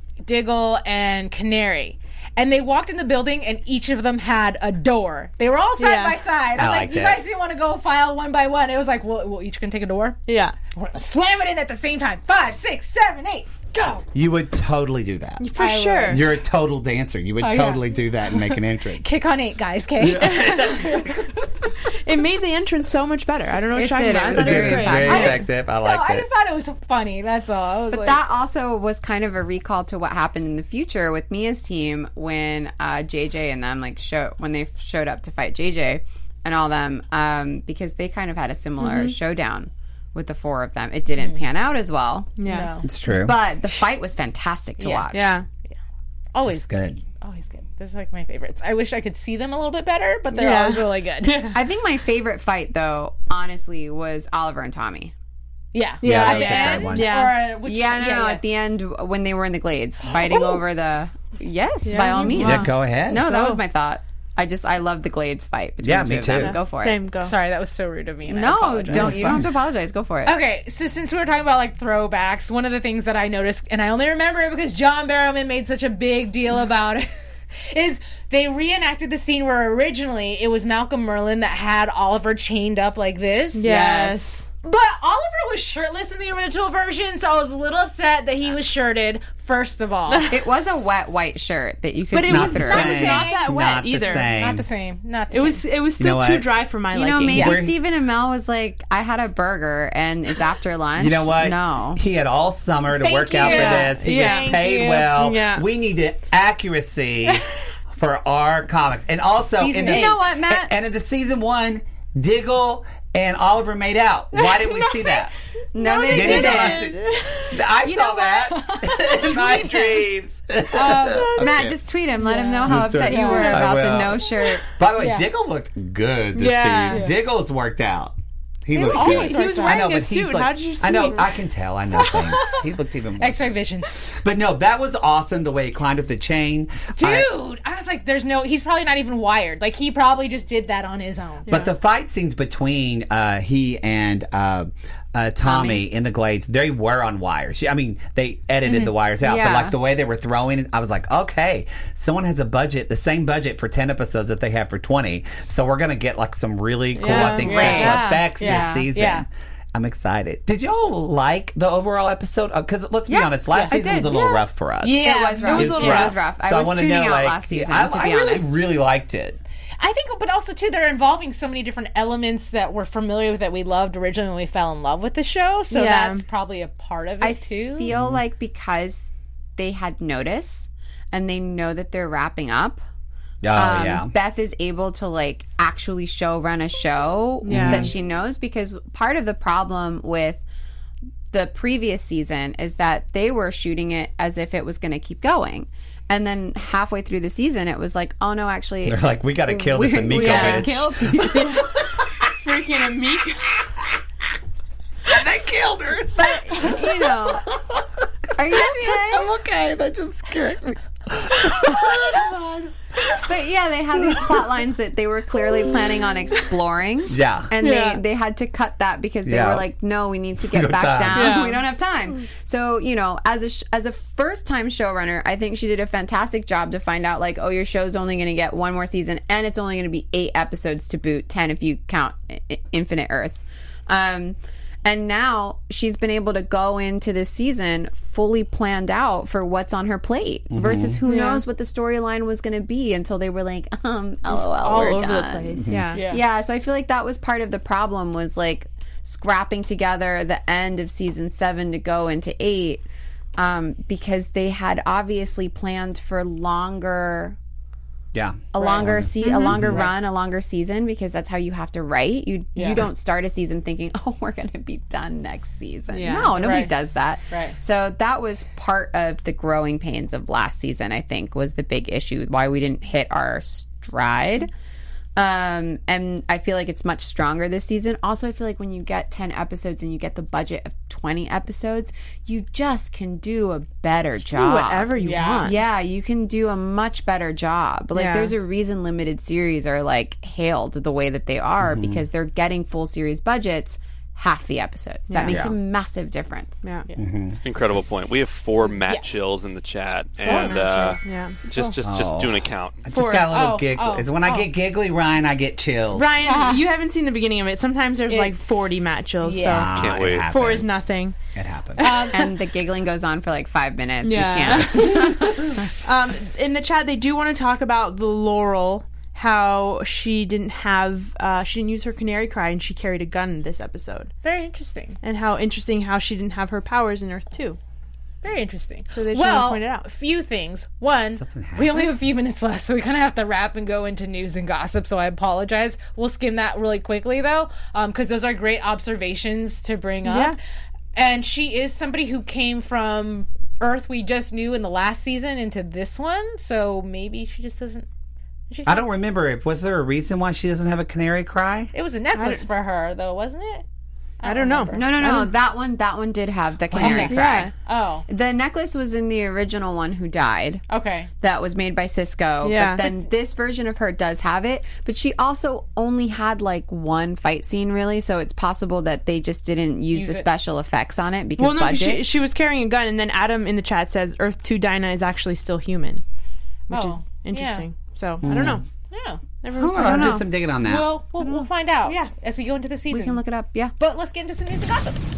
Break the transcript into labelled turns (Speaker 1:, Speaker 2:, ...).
Speaker 1: Diggle, and Canary. And they walked in the building, and each of them had a door. They were all side
Speaker 2: Yeah.
Speaker 1: by side.
Speaker 3: I
Speaker 1: I'm like, you
Speaker 3: it.
Speaker 1: guys didn't want to go file one by one. It was like, well, we're each gonna take a door.
Speaker 2: Yeah.
Speaker 1: We're gonna slam it in at the same time. Five, six, seven, eight, go.
Speaker 3: You would totally do that.
Speaker 2: For
Speaker 1: I
Speaker 2: sure.
Speaker 3: You're a total dancer. You would
Speaker 1: Oh, yeah.
Speaker 3: totally do that and make an entrance.
Speaker 1: Kick on eight, guys. Okay.
Speaker 2: It made the entrance so much better. I don't know what
Speaker 4: It
Speaker 2: you're talking
Speaker 4: did.
Speaker 2: about. I
Speaker 4: It was
Speaker 2: it was
Speaker 4: very
Speaker 2: great.
Speaker 3: Very
Speaker 1: I just-
Speaker 3: effective. I
Speaker 1: No,
Speaker 3: liked
Speaker 1: I just thought it was funny. That's all. I was
Speaker 4: But
Speaker 1: like,
Speaker 4: that also was kind of a recall to what happened in the future with Mia's team when uh, JJ and them like show when they showed up to fight JJ and all them um, because they kind of had a similar showdown with the four of them. It didn't hmm. pan out as well,
Speaker 2: Yeah.
Speaker 1: no.
Speaker 3: It's true.
Speaker 4: but the fight was fantastic to
Speaker 1: Yeah.
Speaker 4: watch.
Speaker 2: Yeah. Yeah.
Speaker 1: always
Speaker 3: good.
Speaker 1: Always good. Those are like my favorites. I wish I could see them a little bit better, but they're
Speaker 2: Yeah.
Speaker 1: always really good.
Speaker 4: I think my favorite fight though, honestly, was Oliver and Tommy.
Speaker 1: yeah.
Speaker 2: Yeah,
Speaker 1: At the end.
Speaker 2: Yeah.
Speaker 1: Uh, which,
Speaker 4: Yeah, no, no. At the end, when they were in the glades fighting
Speaker 1: Oh.
Speaker 4: over the yes, by all means.
Speaker 3: Yeah, go ahead.
Speaker 4: No, that was my thought. I just I love the glades fight. Between
Speaker 3: Yeah,
Speaker 4: the
Speaker 3: me
Speaker 4: two of them.
Speaker 3: too.
Speaker 4: Go for it.
Speaker 2: Same. Go.
Speaker 1: Sorry, that was so rude of me. And I
Speaker 4: No, don't you don't have to apologize. Go for it.
Speaker 1: Okay, so since we were talking about like throwbacks, one of the things that I noticed, and I only remember it because John Barrowman made such a big deal about it, is they reenacted the scene where originally it was Malcolm Merlyn that had Oliver chained up like this.
Speaker 2: Yes.
Speaker 1: But Oliver was shirtless in the original version, so I was a little upset that he was shirted, first of all.
Speaker 4: It was a wet white shirt that you could
Speaker 2: But it was
Speaker 4: it
Speaker 2: not,
Speaker 4: around.
Speaker 2: it was not that wet
Speaker 3: Not the
Speaker 2: either.
Speaker 3: same.
Speaker 1: Not the same. Not the
Speaker 2: It was
Speaker 1: same.
Speaker 2: it was
Speaker 3: You know
Speaker 2: still too dry for my
Speaker 4: You know, maybe
Speaker 3: We're-
Speaker 4: Stephen Amell was like, I had a burger and it's after lunch.
Speaker 3: You know what?
Speaker 4: No.
Speaker 3: He had all summer to
Speaker 1: Thank
Speaker 3: work out for this. He
Speaker 2: Yeah.
Speaker 3: gets paid
Speaker 1: you.
Speaker 3: well.
Speaker 2: Yeah.
Speaker 3: We needed accuracy for our comics. And also
Speaker 1: Season
Speaker 3: in the.
Speaker 4: You know what, Matt?
Speaker 3: And in the season one, Diggle and Oliver made out. Why did we see that?
Speaker 4: No, they
Speaker 3: Didn't
Speaker 4: didn't.
Speaker 3: I, see- um, I saw that in my dreams.
Speaker 4: Matt, just tweet him. Let him know how
Speaker 3: That's
Speaker 4: upset
Speaker 3: right.
Speaker 4: you were about the no shirt.
Speaker 3: By the way,
Speaker 1: Yeah.
Speaker 3: Diggle looked good this
Speaker 2: Yeah.
Speaker 3: season. Diggle's worked out. He, looked
Speaker 1: always
Speaker 3: good.
Speaker 2: He was
Speaker 1: I
Speaker 2: wearing
Speaker 3: I know,
Speaker 2: a
Speaker 3: but he's
Speaker 2: suit.
Speaker 3: like,
Speaker 2: How did you see?
Speaker 3: I know, I can tell. I know things. He looked even more.
Speaker 1: X-ray vision.
Speaker 3: But no, that was awesome the way he climbed up the chain.
Speaker 1: Dude, I, was like, there's no, he's probably not even wired. Like, he probably just did that on his own.
Speaker 3: But the fight scenes between uh, he and uh, uh, Tommy, in the Glades, they were on wires. I mean, they edited the wires out, but like the way they were throwing it, I was like, okay, someone has a budget, the same budget for 10 episodes that they have for 20. So we're going to get like some really cool,
Speaker 2: Yeah.
Speaker 3: I think, special
Speaker 2: Yeah.
Speaker 3: effects
Speaker 1: Yeah.
Speaker 3: this season.
Speaker 1: Yeah.
Speaker 3: I'm excited. Did y'all like the overall episode? Because let's be
Speaker 4: Yeah.
Speaker 3: honest, last
Speaker 4: Yeah,
Speaker 3: season was a little
Speaker 4: Yeah.
Speaker 3: rough for us.
Speaker 1: Yeah.
Speaker 4: It was rough.
Speaker 1: It was
Speaker 4: It
Speaker 1: a
Speaker 4: was,
Speaker 1: little rough.
Speaker 4: rough. I
Speaker 3: So
Speaker 4: was
Speaker 3: wanna
Speaker 4: tuning
Speaker 3: know,
Speaker 4: out
Speaker 3: like,
Speaker 4: last season,
Speaker 3: I,
Speaker 4: to
Speaker 3: I
Speaker 4: be
Speaker 3: really,
Speaker 4: honest.
Speaker 3: really liked it.
Speaker 1: I think, but also too, they're involving so many different elements that we're familiar with that we loved originally when we fell in love with the show. So
Speaker 2: Yeah.
Speaker 1: that's probably a part of it
Speaker 4: I
Speaker 1: too.
Speaker 4: feel like because they had notice and they know that they're wrapping up.
Speaker 3: Oh,
Speaker 4: um,
Speaker 3: yeah.
Speaker 4: Beth is able to like actually show run a show
Speaker 2: Yeah.
Speaker 4: that she knows because part of the problem with the previous season is that they were shooting it as if it was going to keep going. And then halfway through the season, it was like, oh no, actually,
Speaker 3: They're like, we got to kill this
Speaker 4: we,
Speaker 3: Emiko
Speaker 4: we gotta
Speaker 3: bitch.
Speaker 4: kill
Speaker 2: freaking Emiko.
Speaker 3: they killed her.
Speaker 4: But you know. Are you okay?
Speaker 3: I'm okay. That just scared me.
Speaker 4: But yeah, they had these plot lines that they were clearly planning on exploring.
Speaker 3: Yeah.
Speaker 4: And
Speaker 2: Yeah.
Speaker 4: they, they had to cut that because they
Speaker 3: Yeah.
Speaker 4: were like, no, we need to get
Speaker 3: No
Speaker 4: back
Speaker 3: time.
Speaker 4: down.
Speaker 2: Yeah.
Speaker 4: We don't have time. So, you know, as a, sh- as a first time showrunner, I think she did a fantastic job to find out, like, oh, your show's only going to get one more season and it's only going to be eight episodes to boot, 10 if you count I- I- Infinite Earths. Um, and now she's been able to go into this season fully planned out for what's on her plate versus who knows what the storyline was going to be until they were like, um, lol,
Speaker 2: All
Speaker 4: we're
Speaker 2: over
Speaker 4: done.
Speaker 2: the place. Yeah.
Speaker 1: Yeah.
Speaker 4: Yeah, so I feel like that was part of the problem was like scrapping together the end of season seven to go into eight um, because they had obviously planned for longer
Speaker 3: Yeah.
Speaker 4: a longer se- a longer run, a longer season because that's how you have to write. You
Speaker 1: Yeah.
Speaker 4: you don't start a season thinking, "Oh, we're going to be done next season."
Speaker 2: Yeah.
Speaker 4: no, nobody
Speaker 1: Right.
Speaker 4: does that.
Speaker 1: Right.
Speaker 4: So that was part of the growing pains of last season, I think, was the big issue why we didn't hit our stride. Um, and I feel like it's much stronger this season. Also, I feel like when you get 10 episodes and you get the budget of 20 episodes, you just can do a better job.
Speaker 2: whatever you
Speaker 1: Yeah.
Speaker 2: want.
Speaker 4: Yeah, you can do a much better job. Like,
Speaker 2: Yeah.
Speaker 4: there's a reason limited series are like hailed the way that they are mm-hmm. because they're getting full series budgets half the episodes. That makes
Speaker 3: Yeah.
Speaker 4: a massive difference.
Speaker 2: Yeah.
Speaker 5: Incredible point. We have four Matt
Speaker 1: Yes.
Speaker 5: chills in the chat, and uh,
Speaker 2: Yeah.
Speaker 5: just just just
Speaker 3: Oh.
Speaker 5: do an account.
Speaker 3: I just got a little
Speaker 1: Oh,
Speaker 3: giggle.
Speaker 1: oh,
Speaker 3: It's when I
Speaker 1: oh.
Speaker 3: get giggly, Ryan, I get chills.
Speaker 2: Ryan, you haven't seen the beginning of it. Sometimes there's like
Speaker 1: It's-
Speaker 2: 40 Matt chills.
Speaker 1: Yeah.
Speaker 3: Ah,
Speaker 5: Can't wait.
Speaker 2: So four is nothing.
Speaker 3: It happens.
Speaker 4: and the giggling goes on for like five minutes.
Speaker 2: Yeah.
Speaker 4: We can't.
Speaker 2: Um, in the chat, they do want to talk about the Laurel, how she didn't have, uh, she didn't use her canary cry and she carried a gun in this episode.
Speaker 1: Very interesting.
Speaker 2: And how interesting how she didn't have her powers in Earth 2.
Speaker 1: Very interesting.
Speaker 2: So they just wanna
Speaker 1: well,
Speaker 2: point it out.
Speaker 1: a few things. One, we only have a few minutes left, so we kind of have to wrap and go into news and gossip. So I apologize. We'll skim that really quickly though, because those are great observations to bring up.
Speaker 2: Yeah.
Speaker 1: And she is somebody who came from Earth we just knew in the last season into this one, so maybe she just doesn't. She's
Speaker 3: I don't remember if was there a reason why she doesn't have a canary cry?
Speaker 1: It was a necklace for her, though, wasn't it?
Speaker 2: I don't know.
Speaker 4: No, no, no. That one, that one did have the canary cry.
Speaker 1: Oh,
Speaker 4: The necklace was in the original one who died.
Speaker 1: okay.
Speaker 4: That was made by Cisco.
Speaker 2: Yeah.
Speaker 4: But then this version of her does have it. But she also only had like one fight scene, really. So it's possible that they just didn't use,
Speaker 1: Use
Speaker 4: the
Speaker 1: it.
Speaker 4: special effects on it because
Speaker 2: Well, no, 'cause
Speaker 4: budget.
Speaker 2: she, she was carrying a gun, and then Adam in the chat says Earth 2 Dinah is actually still human, which
Speaker 1: Oh,
Speaker 2: is interesting. So, I don't know.
Speaker 1: Yeah.
Speaker 2: Everyone's
Speaker 3: I'll
Speaker 4: know.
Speaker 3: do some digging on that.
Speaker 1: Well, we'll, we'll find out. Yeah. As we go into the season.
Speaker 4: we can look it up. Yeah.
Speaker 1: But let's get into some news and gossip.